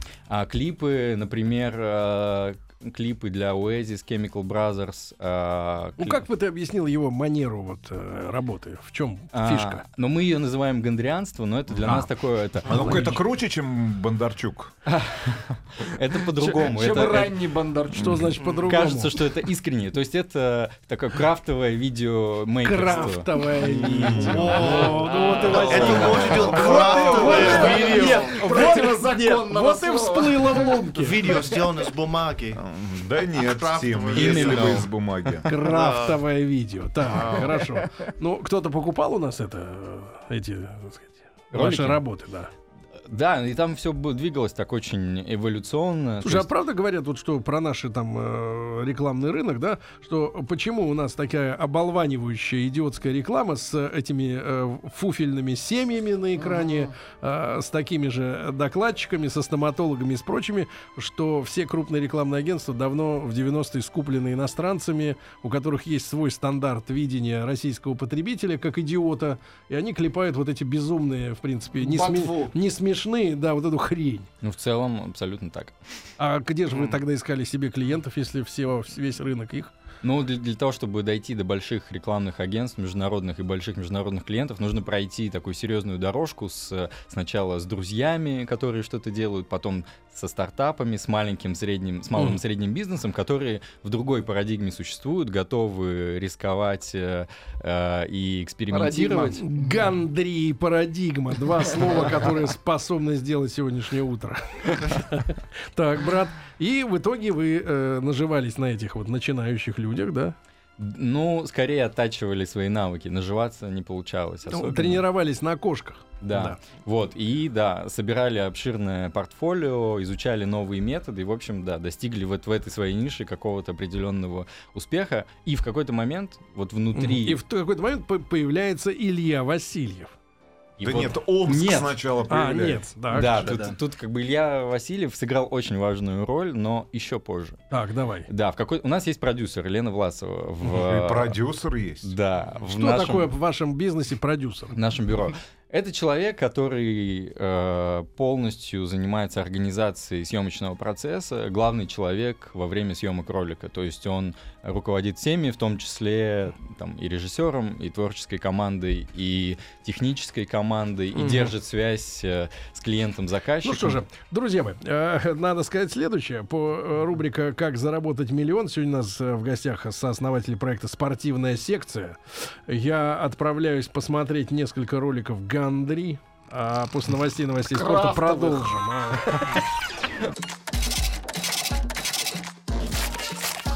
А клипы, например, э, клипы для Oasis, Chemical Brothers. э, Ну клип- как бы ты объяснил его манеру вот э, работы? В чем А, фишка? Но мы ее называем гондрианство, но это для нас такое это. А ну-ка, это круче, чем Бондарчук. Это по-другому. Чем это- это- ранний Бондарчук. Что значит по-другому? Кажется, что это искренне. То есть это такое крафтовое видеомейкерство. Крафтовое видео. О, Ну вот и Это возникло. может быть Вот и- крафтовое видео. Противозаконного Вот и всплыло в лунке. Видео сделано с А, бумаги. М, Да нет, Крафтовый Тим, вид. если бы Именно. из бумаги. Крафтовое видео. Так, хорошо. Ну, кто-то покупал у нас это, э, эти, так сказать, Ролики? ваши работы, да. Да, и там все двигалось так очень эволюционно. То Слушай, а есть- правда говорят вот что про наши там э, рекламный рынок, да, что почему у нас такая оболванивающая идиотская реклама с этими э, фуфельными семьями на экране, э, с такими же докладчиками, со стоматологами и с прочими, что все крупные рекламные агентства давно в 90-е скуплены иностранцами, у которых есть свой стандарт видения российского потребителя как идиота, и они клепают вот эти безумные, в принципе, не, сме- Ботву. не смешные, да, вот эту хрень. Ну, в целом, абсолютно так. А где же вы тогда искали себе клиентов, если все, весь рынок их? Ну, для, для того, чтобы дойти до больших рекламных агентств, международных и больших международных клиентов, нужно пройти такую серьезную дорожку с, э, сначала с друзьями, которые что-то делают, потом со стартапами, с маленьким, средним, с малым и Мгм. средним бизнесом, которые в другой парадигме существуют, готовы рисковать э, э, и экспериментировать. Гандри и парадигма. Два слова, которые способны сделать сегодняшнее утро. Так, брат. И в итоге вы э, наживались на этих вот начинающих людях, да? Ну, скорее оттачивали свои навыки, наживаться не получалось. Ну, особенно. Тренировались на кошках. Да. Вот, и да, собирали обширное портфолио, изучали новые методы, и, в общем, да, достигли вот в этой своей нише какого-то определенного успеха. И в какой-то момент, вот внутри... И в какой-то момент по- появляется Илья Васильев. и да вот- нет, Омск Нет. сначала А, нет. появляется. Так, Э, да, да, тут, да. тут как бы Илья Васильев сыграл очень важную роль, но еще позже. Так, давай. Да, в какой... У нас есть продюсер Елена Власова. В... И продюсер есть. Да. в Что нашем- такое в вашем бизнесе продюсер? в нашем бюро. Это человек, который э, полностью занимается организацией съемочного процесса, главный человек во время съемок ролика. То есть он руководит всеми, в том числе там, и режиссером, и творческой командой, и технической командой, и Мгм. держит связь э, с клиентом-заказчиком. Ну что же, друзья мои, э, надо сказать следующее. По э, рубрика «Как заработать миллион» сегодня у нас э, в гостях сооснователи проекта «Спортивная секция». Я отправляюсь посмотреть несколько роликов «Гандри». А после новостей новостей спорта Крафтовых. продолжим. а.